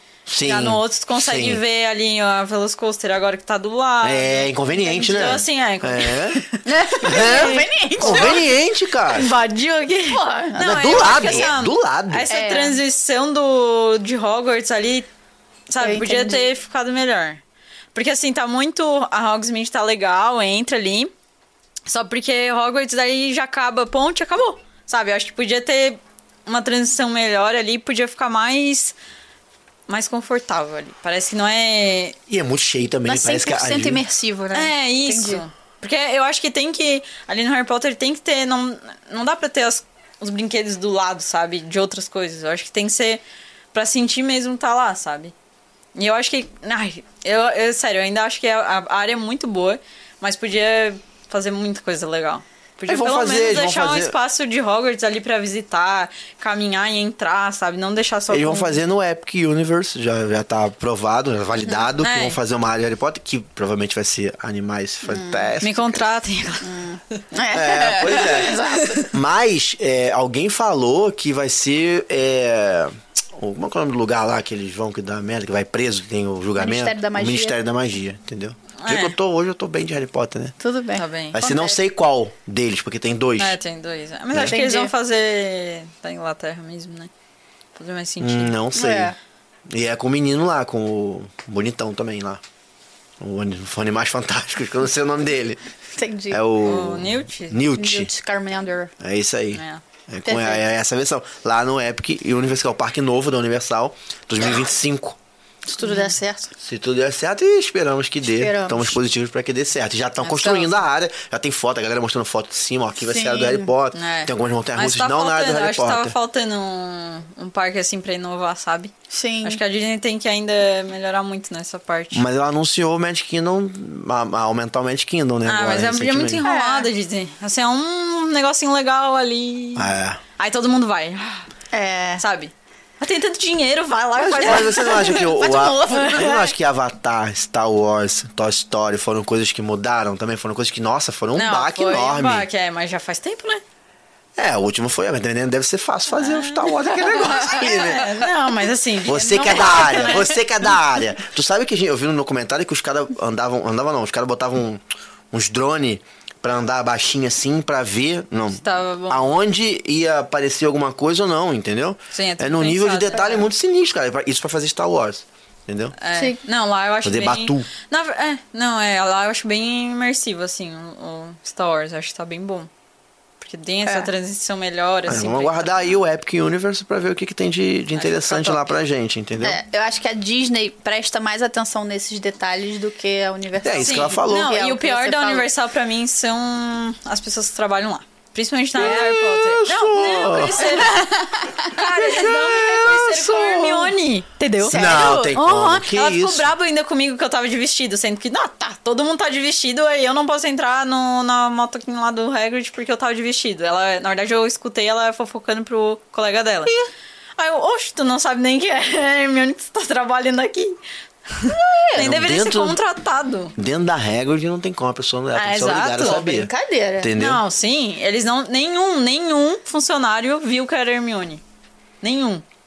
Sim. Já no outro tu consegue sim. ver ali a Velocicoaster agora que tá do lado. É inconveniente, né? Então, assim, é É. inconveniente. É. Conveniente. Conveniente, cara. Invadiu aqui. Porra. Não, eu do acho lado, que, assim, é do lado. Essa É. transição do, de Hogwarts ali, sabe, Eu podia entendi. ter ficado melhor. Porque assim, tá muito. A Hogsmeade tá legal, entra ali. Só porque Hogwarts daí já acaba a ponte, acabou. Sabe? Eu acho que podia ter uma transição melhor ali, podia ficar mais. mais confortável ali. Parece que não é E é muito cheio também, Mas parece que 100% ali... imersivo, né? É, isso. Entendi. Porque eu acho que tem que. Ali no Harry Potter tem que ter. Não, não dá pra ter as- os brinquedos do lado, sabe? De outras coisas. Eu acho que tem que ser. Pra sentir mesmo tá lá, sabe? E eu acho que. Ai, eu, eu- sério, eu ainda acho que a, a área é muito boa, mas podia fazer muita coisa legal. Podia Aí É, vão pelo fazer, menos eles vão deixar um fazer- espaço de Hogwarts ali pra visitar, caminhar e entrar, sabe? Não deixar só. Eles vão com- fazer no Epic Universe, já, já tá aprovado, já validado, que É. vão fazer uma área de Harry Potter, que provavelmente vai ser Animais Fantásticos. Me contratem. É, pois é. Mas é, alguém falou que vai ser. É, o- como é que é o nome do lugar lá que eles vão que dá merda, que vai preso, que tem o julgamento? Ministério da O Magia. Ministério da Magia, entendeu? Do jeito É. que eu tô hoje, eu tô bem de Harry Potter, né? Tudo bem. Tá bem. Vai ser não sei qual deles, porque tem dois. É, tem dois. né? Mas acho que eles Entendi. vão fazer da Inglaterra mesmo, né? Fazer mais Hum, sentido. Não sei. É. E é com o menino lá, com o bonitão também lá. O ani- o Animais Fantásticos, que eu não sei o nome dele. Entendi. É o... O Newt? Newt. Newt Scamander. É isso aí. É. É, com é, Perfeito. é essa versão. Lá no Epic e Universal, Parque Novo da Universal, 2025. Se tudo Uhum. der certo. Se tudo der certo, e esperamos que dê. Esperamos. Estamos positivos para que dê certo. Já estão É, construindo então- a área, já tem foto, a galera mostrando foto de cima, ó, aqui vai ser a área do Sim. Harry Potter. É. Tem algumas montanhas Mas russas tá não na área do faltando, Harry acho que tava Potter. faltando um, um parque assim pra inovar, sabe? Sim. Acho que a Disney tem que ainda melhorar muito nessa parte. Mas ela anunciou o Magic Kingdom, a, a aumentar o Magic Kingdom, né? ah, agora, mas é- é muito recentemente. enrolada, É. Disney. Assim, é um negocinho legal ali. É. Aí todo mundo vai, É. sabe? Mas tem tanto dinheiro, vai lá e Mas, faz. um mas você não acha que o, Faz o um a- novo. eu não acho que Avatar, Star Wars, Toy Story foram coisas que mudaram também, foram coisas que nossa, foram um Não, baque foi um enorme. baque, é, mas já faz tempo, né? É, o último foi, mas dependendo, deve ser fácil fazer o Star Wars aquele negócio ali, né? É, não, mas assim. Você não que é da falta, área, né? você que é da área. Tu sabe que a gente- eu vi no documentário que os caras andavam, andavam não, os caras botavam um, uns drone pra andar baixinho assim, pra ver, não, Tava bom. aonde ia aparecer alguma coisa ou não, entendeu? Sim, é é tudo num nível de pensado. detalhe muito sinistro, cara, pra- isso pra fazer Star Wars, entendeu? É. Sim. Não, lá eu acho Fazer bem... batu. Na ver- é, não, é, lá eu acho bem imersivo, assim, o, o Star Wars. Eu acho que tá bem bom. Porque tem essa É. transição melhor, Mas assim. vamos pra- aguardar aí Ah, o Epic Universe pra ver o que, que tem de, de interessante tá lá pra gente, entendeu? É, eu acho que a Disney presta mais atenção nesses detalhes do que a Universal. É isso que Sim. ela falou. Não, Que é e o o que pior você da falou. Universal pra mim são as pessoas que trabalham lá. Principalmente na Harry Ah, é, Potter. Não, é não, cresceram. Cara, eles não me reconheceram com a Hermione. Entendeu? Sério? Não, tem como, Aham. que Ela isso? ficou brava ainda comigo que eu tava de vestido, sendo que, não, tá, todo mundo tá de vestido aí eu não posso entrar no, na motoquinha lá do Hagrid porque eu tava de vestido. Ela, na verdade, eu escutei ela fofocando pro colega dela. Aí eu, oxe, tu não sabe nem que é a Hermione que tu tá trabalhando aqui. Nem Não, deveria dentro- ser contratado. Dentro da regra de não tem como, a pessoa não é, a Ah, pessoa é obrigada a exato. saber. Brincadeira. Entendeu? Não, sim, eles não. Nenhum, nenhum funcionário viu que era Hermione. Nenhum.